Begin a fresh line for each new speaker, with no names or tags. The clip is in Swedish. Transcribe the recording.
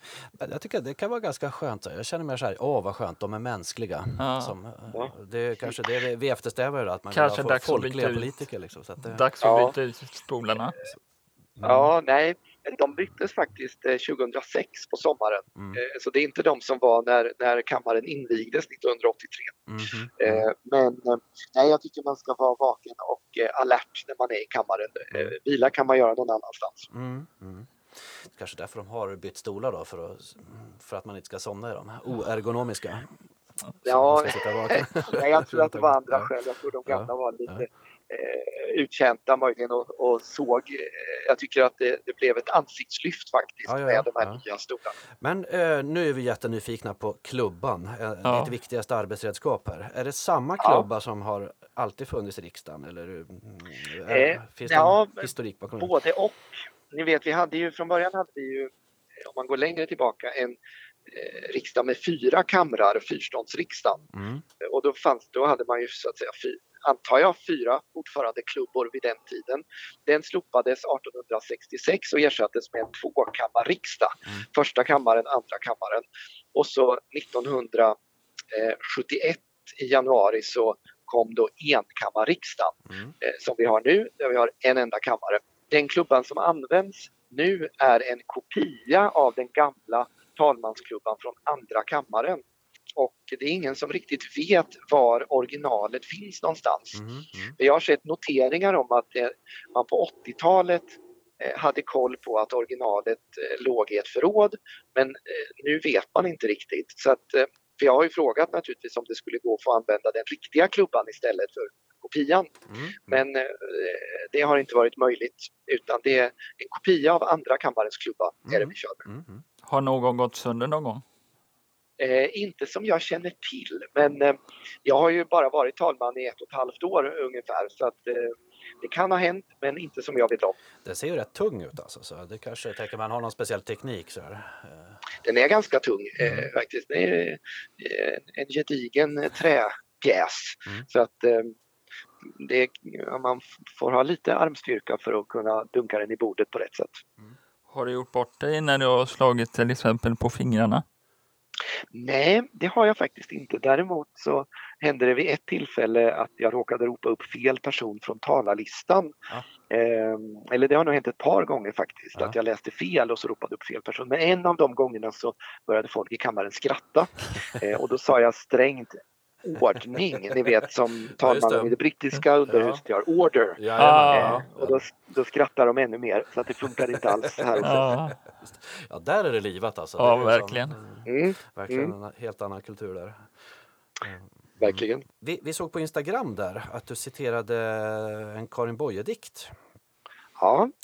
Jag tycker att det kan vara ganska skönt. Jag känner mer så här, åh vad skönt, de är mänskliga.
Ja.
Som, eh,
Ja.
det är kanske det vi- eftersträvar, att man
Kanske dags att
folkliga politiker. Liksom, så att det,
dags att
Ja.
byta ut stolarna.
Ja, nej, de byttes faktiskt eh, 2006 på sommaren.
Mm.
Eh, Så det är inte de som var när, när kammaren invigdes 1983.
Mhm.
Eh, Men eh, nej, jag tycker man ska vara vaken och eh, alert när man är i kammaren. Eh, Vila kan man göra någon annanstans.
Mm, mm. Kanske därför de har bytt stolar då, för att, för att man inte ska somna i dem. Oergonomiska.
Ja. Nej, jag tror att det var andra skäl. Jag tror de gamla var lite eh, uttjänta möjligen och, och såg. Eh, jag tycker att det, det blev ett ansiktslyft faktiskt
Ja, ja,
med de här
ja.
nya stolarna.
Men eh, nu är vi jättenyfikna på klubban, eh,
Ja.
ditt viktigaste arbetsredskap här. Är det samma
Ja.
klubba som har alltid funnits i riksdagen? Eller mm, är,
Eh,
finns det
ja,
historik bakom det?
Både och. Ni vet, vi hade ju från början hade vi ju, om man går längre tillbaka, en eh, riksdag med fyra kamrar, fyrståndsriksdagen.
Mm.
Och då, fanns, då hade man ju så att säga, fy, antar jag, fyra ordförandeklubbor vid den tiden. Den slopades 1866 och ersattes med en tvåkammarriksdag.
Mm.
Första kammaren, andra kammaren. Och så 1971 i januari så kom då enkammarriksdagen
Mm.
eh, som vi har nu, där vi har en enda kammare. Den klubban som används nu är en kopia av den gamla talmansklubban från andra kammaren. Och det är ingen som riktigt vet var originalet finns någonstans.
Mm. Mm.
Men Jag har sett noteringar om att eh, man på 80-talet eh, hade koll på att originalet eh, låg i ett förråd men nu vet man inte riktigt. Så att, för jag har ju frågat naturligtvis om det skulle gå att få använda den riktiga klubban istället för kopian.
Mm.
Men eh, det har inte varit möjligt utan det är en kopia av andra kammarens klubba är det
Mm.
vi kör.
Mm. Mm.
Har någon gått sönder någon gång?
Eh, inte som jag känner till men eh, jag har ju bara varit talman i ett och ett halvt år ungefär så att eh, det kan ha hänt men inte som jag vet om.
Den ser ju rätt tung ut alltså, så det kanske tänker man har någon speciell teknik. Så här. Eh,
Den är ganska tung eh,
Mm.
faktiskt. Det är eh, en gedigen träpjäs
Mm.
så att eh, det, man får ha lite armstyrka för att kunna dunka den i bordet på rätt sätt.
Har du gjort bort dig när du har slagit till exempel på fingrarna?
Nej, det har jag faktiskt inte. Däremot så hände det vid ett tillfälle att jag råkade ropa upp fel person från talarlistan.
Ja.
Ehm, eller det har nog hänt ett par gånger faktiskt,
Ja.
att jag läste fel och så ropade upp fel person. Men en av de gångerna så började folk i kammaren skratta eh, och då sa jag strängt ordning, ni vet som talmannen i det brittiska underhuset gör, order.
Ah.
Eh, och då, då skrattar de ännu mer så att det funkar inte alls här oss.
Ja,
Ja, där är det livat alltså.
Ja, verkligen.
Som,
Mm,
verkligen
Mm.
en helt annan kultur där.
verkligen.
Vi, vi såg på Instagram där att du citerade en Karin Boye-dikt.
Ja,